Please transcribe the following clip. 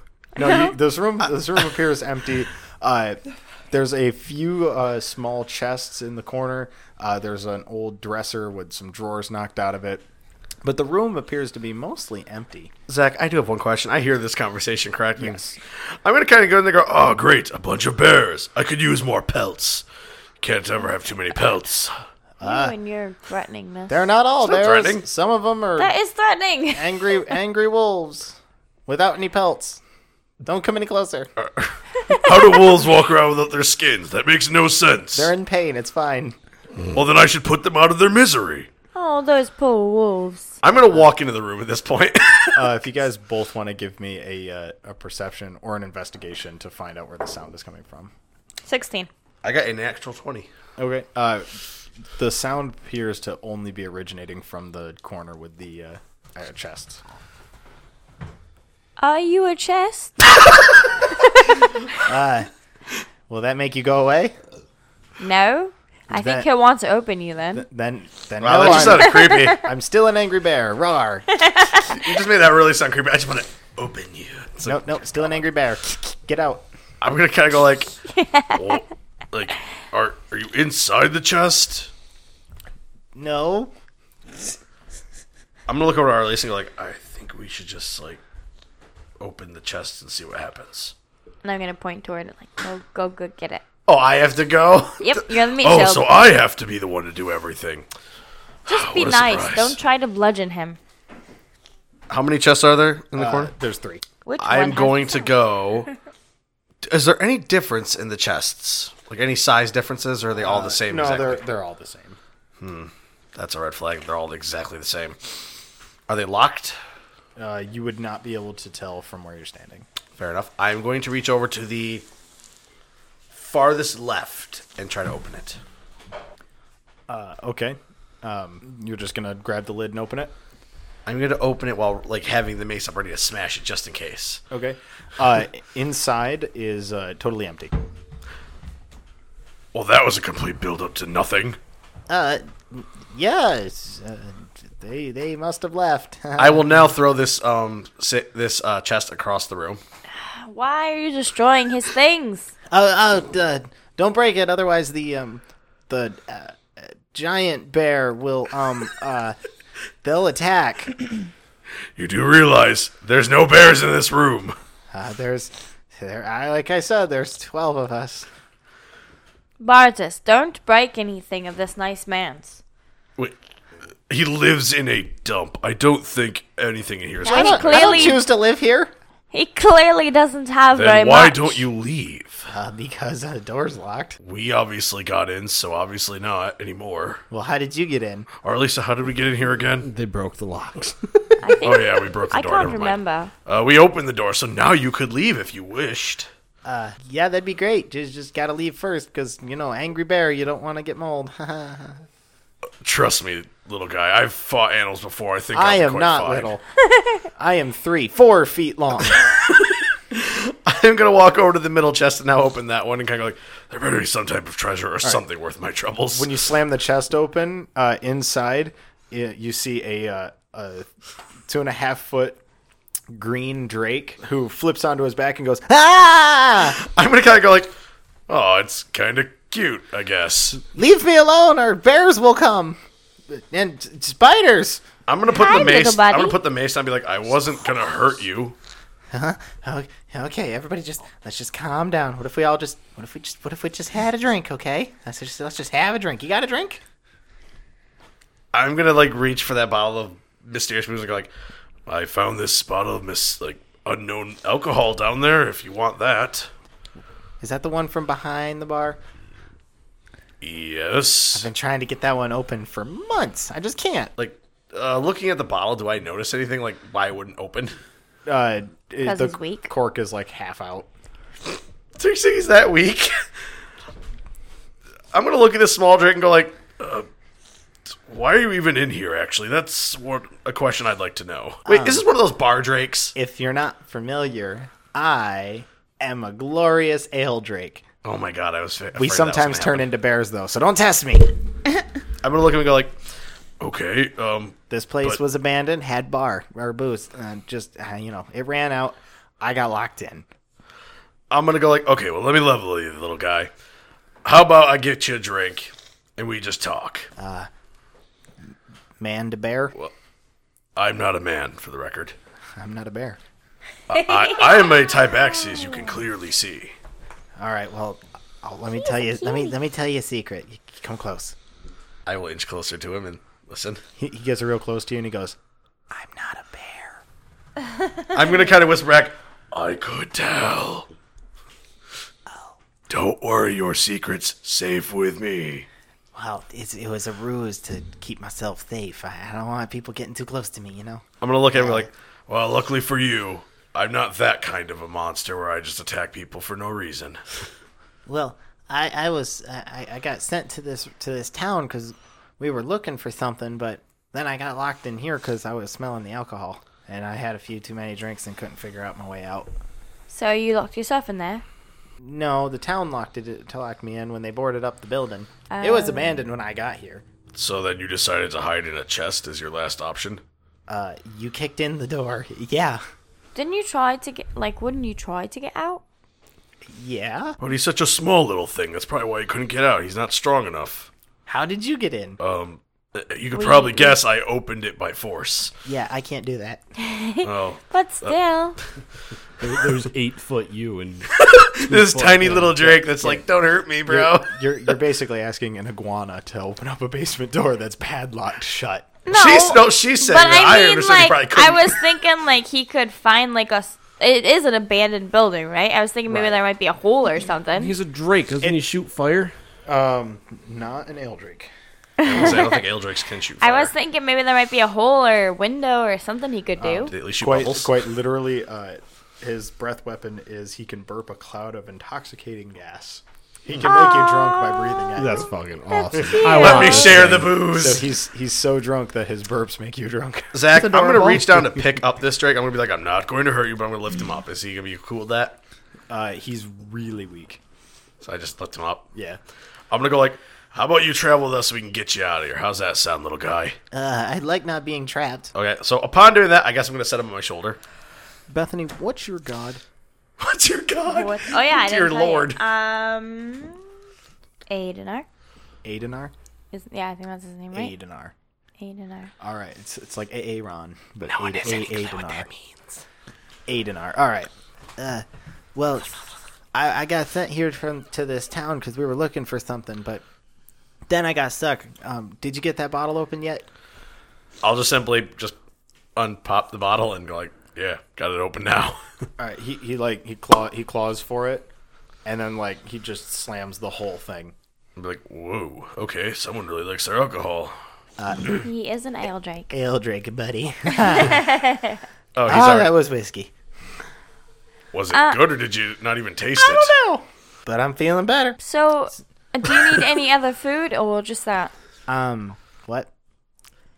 no. You, this room, this room appears empty. Uh, there's a few uh, small chests in the corner. Uh, there's an old dresser with some drawers knocked out of it, but the room appears to be mostly empty. Zach, I do have one question. I hear this conversation cracking. I'm gonna kind of go in there. and Go, oh great, a bunch of bears. I could use more pelts. Can't ever have too many pelts. you and your threateningness. Ah. They're not all not bears. threatening. Some of them are That is threatening. angry, angry wolves without any pelts. Don't come any closer. How do wolves walk around without their skins? That makes no sense. They're in pain. It's fine. Well, then I should put them out of their misery. Oh, those poor wolves. I'm gonna walk into the room at this point. Uh, if you guys both want to give me a uh, a perception or an investigation to find out where the sound is coming from. 16. I got a natural twenty. Okay. Uh, the sound appears to only be originating from the corner with the uh, uh, chest. Are you a chest? Will that make you go away? no. I That- think he'll want to open you then. Then, then no, Wow, Oh, that just I'm, sounded creepy. I'm still an angry bear. Roar. You just made that really sound creepy. I just want to open you. It's like, Nope, nope. Still an angry bear. Get out. I'm gonna kind of go like, "Well, like, are are you inside the chest? No. I'm gonna look over to Arliss and go like, I think we should just like open the chest and see what happens. and I'm going to point toward it like, go, go, go, get it. Oh, I have to go. Yep, you're the meat Oh, shield. so I have to be the one to do everything. Just be what a nice. surprise. Don't try to bludgeon him. How many chests are there in the Uh, there's three. Which I one am has going the to sound? go. Is there any difference in the chests? Like any size differences, or are they all the same? Uh, No, exactly? they're they're all the same. That's a red flag. They're all exactly the same. Are they locked? Uh, you would not be able to tell from where you're standing. Fair enough. I'm going to reach over to the farthest left and try to open it. Uh, okay. Um, you're just gonna grab the lid and open it. I'm going to open it while like having the mace up ready to smash it just in case. Okay. Uh, inside is uh, totally empty. Well, that was a complete build up to nothing. Uh, yes. Uh, they they must have left. Uh, I will now throw this um si- this uh, chest across the room. Why are you destroying his things? Oh, oh uh, don't break it, otherwise the um, the uh, uh, giant bear will um uh, they'll attack. You do realize there's no bears in this room. Uh, there's there, I, like I said, there's twelve of us. Bartus, don't break anything of this nice man's. Wait. He lives in a dump. I don't think anything in here is. I I mean, don't, I don't clearly- choose to live here He clearly doesn't have very Then why much. don't you leave? uh, because the door's locked. We obviously got in, so obviously not anymore. Well, how did you get in? Or Lisa, how did we get in here again? They broke the locks. I, think, Oh yeah, we broke the I door. can't never mind. remember. Uh, we opened the door, so now you could leave if you wished. Uh, yeah, that'd be great. Just just gotta leave first, because you know, angry bear, you don't want to get mauled. Trust me, little guy. I've fought animals before. I think I I'm am quite not fine. little. I am three, four feet long. I'm gonna walk over to the middle chest and now open that one and kind of like there better be some type of treasure or something worth my troubles. when you slam the chest open uh, inside y- you see a, uh, a two and a half foot green drake who flips onto his back and goes ah! I'm gonna kind of go like, oh, it's kind of cute, I guess. Leave me alone, or bears will come, and t- spiders. I'm gonna put Hi, the mace. little buddy. I'm gonna put the mace. down and be like, I wasn't gonna hurt you. Oh, Okay, everybody, just let's just calm down. What if we all just? What if we just? What if we just had a drink? Okay, let's just let's just have a drink. You got a drink? I'm gonna like reach for that bottle of mysterious music. Like, I found this bottle of mis like unknown alcohol down there. If you want that, Is that the one from behind the bar? yes. Been trying to get that one open for months. I just can't. Like, uh, looking at the bottle, do I notice anything? Like, why it wouldn't open? uh, it- the he's weak. cork is like half out Do you think he's that weak? I'm gonna look at this small drink and go like, uh, why are you even in here? Actually, that's what a question I'd like to know. Wait, is this one of those bar drakes? If you're not familiar, I am a glorious ale drake. Oh my god, I was. fa- we afraid that was sometimes gonna turn happen. into bears though so don't test me I'm gonna look at him and go like, Okay. Um. This place But- was abandoned, had bar or booze, and just uh, you know, it ran out. I got locked in. I'm gonna go like, okay, well, let me level you, little guy. How about I get you a drink and we just talk? Man to bear. I'm not a man, for the record. I'm not a bear. I, I am a type X, as you can clearly see. All right, well, i let me tell you. Let me let me tell you a secret. You come close. I will inch closer to him and listen. He, he gets real close to you and he goes, "I'm not a bear." I'm gonna kind of whisper back. I could tell. Don't worry, your secret's safe with me. Well, it's, it was a ruse to keep myself safe. I, I don't want people getting too close to me, you know. I'm gonna look at him like, well, luckily for you, I'm not that kind of a monster where I just attack people for no reason. Well, I, I was I, I got sent to this to this town because we were looking for something, but then I got locked in here because I was smelling the alcohol and I had a few too many drinks and couldn't figure out my way out. So you locked yourself in there. No, the town locked it to lock me in when they boarded up the building. it was abandoned when I got here. So then you decided to hide in a chest as your last option? Uh, you kicked in the door. Yeah, Didn't you try to get like? Wouldn't you try to get out? yeah. But he's such a small little thing. That's probably why he couldn't get out. He's not strong enough. How did you get in? Um, uh, you could probably guess I opened it by force. Yeah, I can't do that. Oh, But still, There, there's eight foot you and this tiny little Drake that's like, "Don't hurt me, bro." You're you're basically asking an iguana to open up a basement door that's padlocked shut. no. She's no, she said but that. I mean, understand you probably like, I couldn't. was thinking like he could find like a. s- It is an abandoned building, right? I was thinking maybe there might be a hole or something. He's a Drake. Doesn't he shoot fire? Um, not an Eldrick. I don't think Eldrix can shoot. I Fire. was thinking maybe there might be a hole or a window or something he could do. Did they shoot Quite bubbles? quite literally, uh, his breath weapon is he can burp a cloud of intoxicating gas. He can make you drunk by breathing at That's you. fucking awesome. Let me this share thing. the booze. So he's he's so drunk that his burps make you drunk. Zach, I'm gonna adorable. reach down to pick up this Drake. I'm gonna be like, I'm not going to hurt you, but I'm gonna lift him up. Is he gonna be cool with that? Uh, he's really weak. So I just lift him up. Yeah. I'm gonna go like, how about you travel with us? so We can get you out of here. How's that sound, little guy? Uh, I like not being trapped. Okay. So upon doing that, I guess I'm gonna set him on my shoulder. Bethany, what's your god? What's your god? What- Oh yeah, I Dear didn't tell you. Lord. Um, Aidenar. Adenar? Is, yeah, I think that's his name, right? Adenar. Aidenar. Ah. All right. It's, it's like Aaron, but no Aid- A- Adenar. Adenar. All right. Uh, Well, I, I got sent here from to this town because we were looking for something, but then I got stuck. Um, did you get that bottle open yet? I'll just simply just unpop the bottle and go like, yeah, got it open now. All right. He, he like, he, claw, he claws for it, and then, like, he just slams the whole thing. I'll be like, whoa, okay, someone really likes their alcohol. He is an ale drake. Ale drink, buddy. Oh, he's oh, already, that was whiskey. was it Uh, good or did you not even taste it? But I'm feeling better. So, do you need any other food or just that? Um, what?